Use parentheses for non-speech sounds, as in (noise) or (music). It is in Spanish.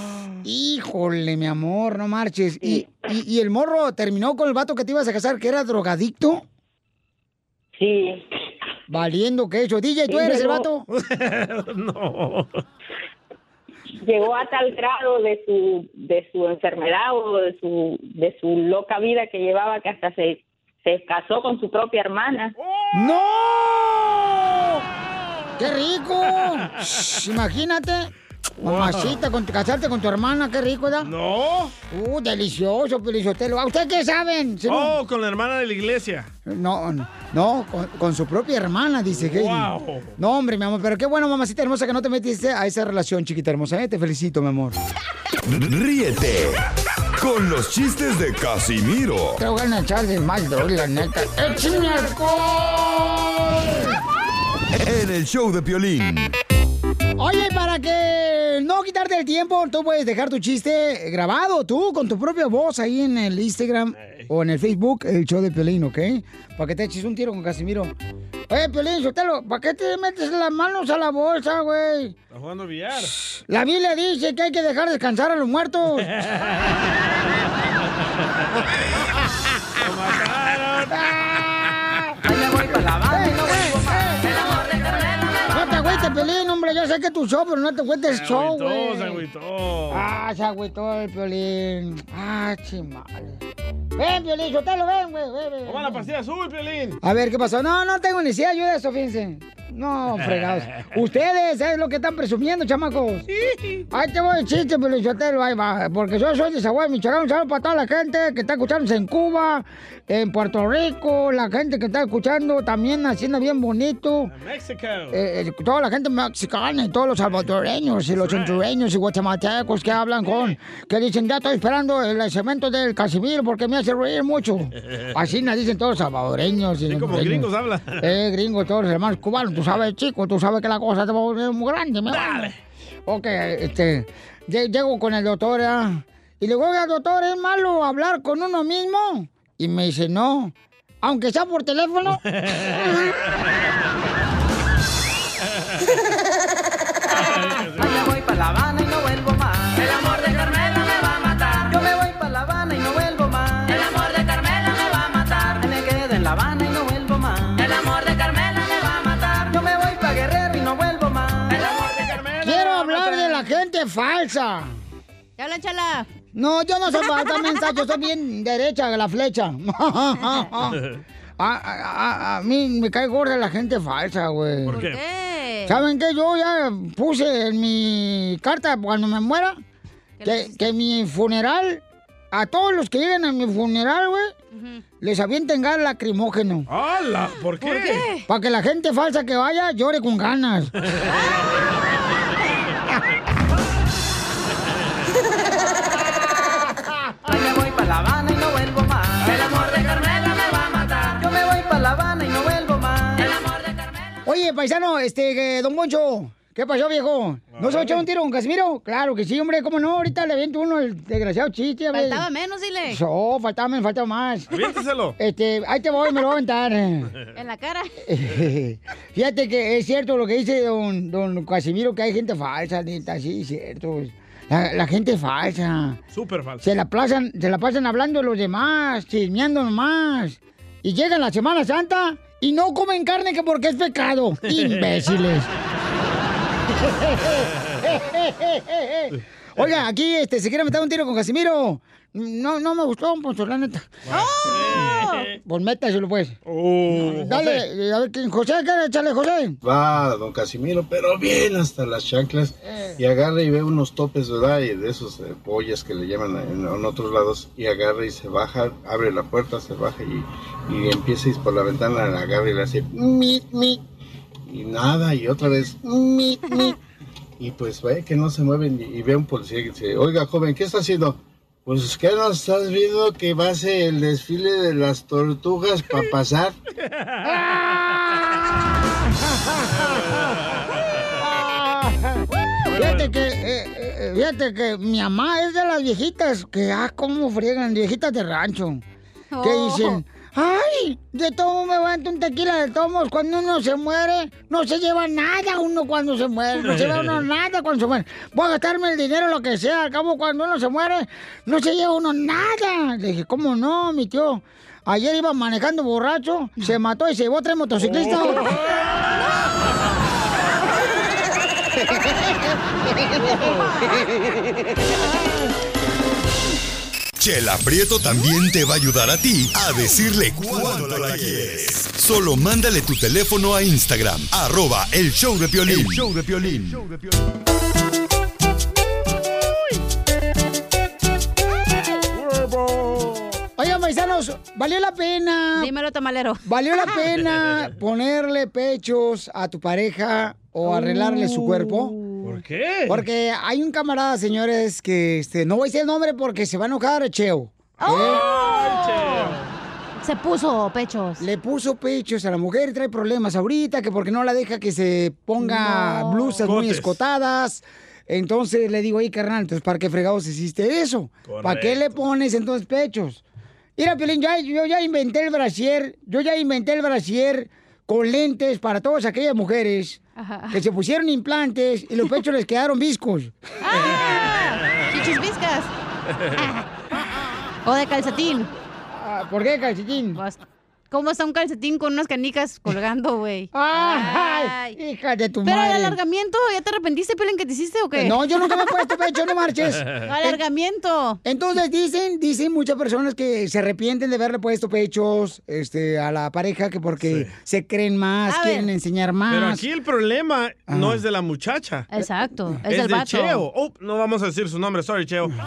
Híjole, mi amor, no marches. ¿Y, y, y el morro terminó con el vato que te ibas a casar, que era drogadicto? Sí. Valiendo que eso. DJ, ¿tú Sí, eres el llegó. vato? (laughs) no. Llegó a tal grado de su, de su enfermedad o de su, de su loca vida que llevaba que hasta se, se casó con su propia hermana. ¡No! ¡Qué rico! Shh, imagínate. Mamacita, con, casarte con tu hermana, qué rico, ¿verdad? No. Uh, delicioso, Pelizotelo. ¿A usted qué saben? Si no- Oh, con la hermana de la iglesia. No, no, con, con su propia hermana, dice Heidi. Wow. No, hombre, mi amor, pero qué bueno, mamacita hermosa, que no te metiste a esa relación, chiquita hermosa. ¿eh? Te felicito, mi amor. Ríete con los chistes de Casimiro Te voy a echar de mal, bro, la neta. ¡Échame en el show de violín. Oye, para que no quitarte el tiempo, tú puedes dejar tu chiste grabado tú con tu propia voz ahí en el Instagram o en el Facebook, el show de Piolín, ¿ok? Para que te eches un tiro con Casimiro. Oye, Piolín, Sotelo, ¿para qué te metes las manos a la bolsa, güey? Está jugando billar. (laughs) La Biblia dice que hay que dejar descansar a los (laughs) muertos. No te agüites, Piolín, hombre. Yo sé que es tu show, pero no te agüites Se show, agüitó, güey. se agüitó. Ah, se agüitó el Piolín. Ah, chimal. Ven, Piolín, Sotelo, ven, güey. Ven, ven, Toma la ven. pastilla azul, Piolín. A ver, ¿qué pasó? No, no tengo necesidad de ayuda de eso, fíjense. No, fregados. Ustedes es lo que están presumiendo, chamacos. Ahí te voy el chiste, pero yo te lo ahí va. Porque yo soy de Zaguay, Michoacán. Un saludo para toda la gente que está escuchándose en Cuba, en Puerto Rico, la gente que está escuchando también haciendo bien bonito. México. Eh, eh, toda la gente mexicana y todos los salvadoreños y los hondureños y guatemaltecos que hablan con, que dicen, ya estoy esperando el segmento del Casimiro porque me hace reír (laughs) mucho. Así nos dicen todos los salvadoreños. Y Sí, como hondureños. gringos habla. Eh, gringos, todos los hermanos cubanos. Tú sabes, chico, tú sabes que la cosa te va a volver muy grande. Me Ok, este, lle- llego con el doctor ¿ah? y le digo, oiga, doctor, ¿es malo hablar con uno mismo? Y me dice, no, aunque sea por (laughs) teléfono. Hoy me voy para ¡Eres falsa! Chala, chala. No, yo no soy falsa, mensa. Yo soy bien derecha de la (laughs) flecha. (laughs) a, a- a- a mí me cae gorda la gente falsa, güey. ¿Por qué? ¿Saben qué? Yo ya puse en mi carta cuando me muera que, que mi funeral, a todos los que lleguen a mi funeral, güey, les avienten gas lacrimógeno. ¡Hala! ¿Por qué? Para que la gente falsa que vaya llore con ganas. Ay, me voy para La Habana y no vuelvo más. El amor de Carmela me va a matar. Yo me voy para La Habana y no vuelvo más. El amor de Oye, paisano, este, eh, don Moncho, ¿qué pasó, viejo? ¿No se va a echar un tiro con Casimiro? Claro que sí, hombre, ¿cómo no? Ahorita le aviento uno el desgraciado chiste. a ver. Faltaba menos, dile. No, faltaba menos, faltaba más. Aviénteselo. Este, ahí te voy, me lo voy a (laughs) aventar. Eh. En la cara. Fíjate que es cierto lo que dice don, don Casimiro, que hay gente falsa, neta, sí, es cierto. La, la gente es falsa. Súper falso. Se la, pasan, se la pasan hablando de los demás, chismeando nomás. Y llegan la Semana Santa y no comen carne que porque es pecado. Imbéciles. Oiga, aquí este, se quiere meter un tiro con Casimiro. No, no me gustó, Poncho, la neta. Pues métaselo, pues. Dale, eh, a ver, ¿quién? José, ¿qué? Échale, José. Va don Casimiro, pero bien hasta las chanclas. Y agarra y ve unos topes, ¿verdad? Y de esos eh, pollas que le llaman en, en otros lados. Y agarra y se baja, abre la puerta, se baja y, y empieza a ir por la ventana, la agarra y le hace mi, mi. Y nada, y otra vez mi, mi. Y pues ve que no se mueven y, y ve un policía que dice, oiga joven, ¿qué está haciendo? Pues que no estás viendo que va a ser el desfile de las tortugas para pasar. Fíjate que, eh, eh, fíjate que mi mamá es de las viejitas que, ah, cómo friegan, viejitas de rancho. Que Oh. dicen, ay, de todo me aguanto un tequila de tomos. Cuando uno se muere, no se lleva nada uno cuando se muere. No se lleva uno nada cuando se muere. Voy a gastarme el dinero, lo que sea. Al cabo, cuando uno se muere, no se lleva uno nada. Le dije, ¿cómo no, mi tío? Ayer iba manejando borracho, se mató y se llevó tres motociclistas. Oh. Chela Prieto también te va a ayudar a ti a decirle cuándo la quieres. Solo mándale tu teléfono a Instagram, arroba el show de Piolín. El show de Piolín. Oigan, paisanos, ¿valió la pena? Dímelo, tamalero. ¿Valió la (laughs) pena ponerle pechos a tu pareja o arreglarle su cuerpo? Uh. ¿Por qué? Porque hay un camarada, señores, que este, no voy a decir el nombre porque se va a enojar, Cheo. ¿eh? Se puso pechos. Le puso pechos a la mujer y trae problemas ahorita, que porque no la deja que se ponga blusas muy Cotes. escotadas. Entonces le digo, oye, carnal, entonces, ¿para qué fregados hiciste eso? ¿Para qué le pones entonces pechos? Mira, Piolín, ya- yo ya inventé el brasier, yo ya inventé el brasier con lentes para todas aquellas mujeres Ajá. que se pusieron implantes y los pechos les quedaron (laughs) viscos. ¡Ah! Chichis viscas. O de calcetín. Ah, ¿Por qué calcetín? ¿Cómo está un calcetín con unas canicas colgando, güey? Ay, hija de tu Pero madre. el alargamiento, ¿ya te arrepentiste, Pelín, que te hiciste o qué? No, yo nunca me he puesto pecho, no marches. (laughs) (laughs) Alargamiento. Entonces Pues dicen, dicen muchas personas que se arrepienten de haberle puesto pechos este, a la pareja que porque se creen más, A quieren ver. enseñar más. Pero aquí el problema no es de la muchacha. Exacto, Es, de Cheo. Oh, no vamos a decir su nombre, sorry, Cheo.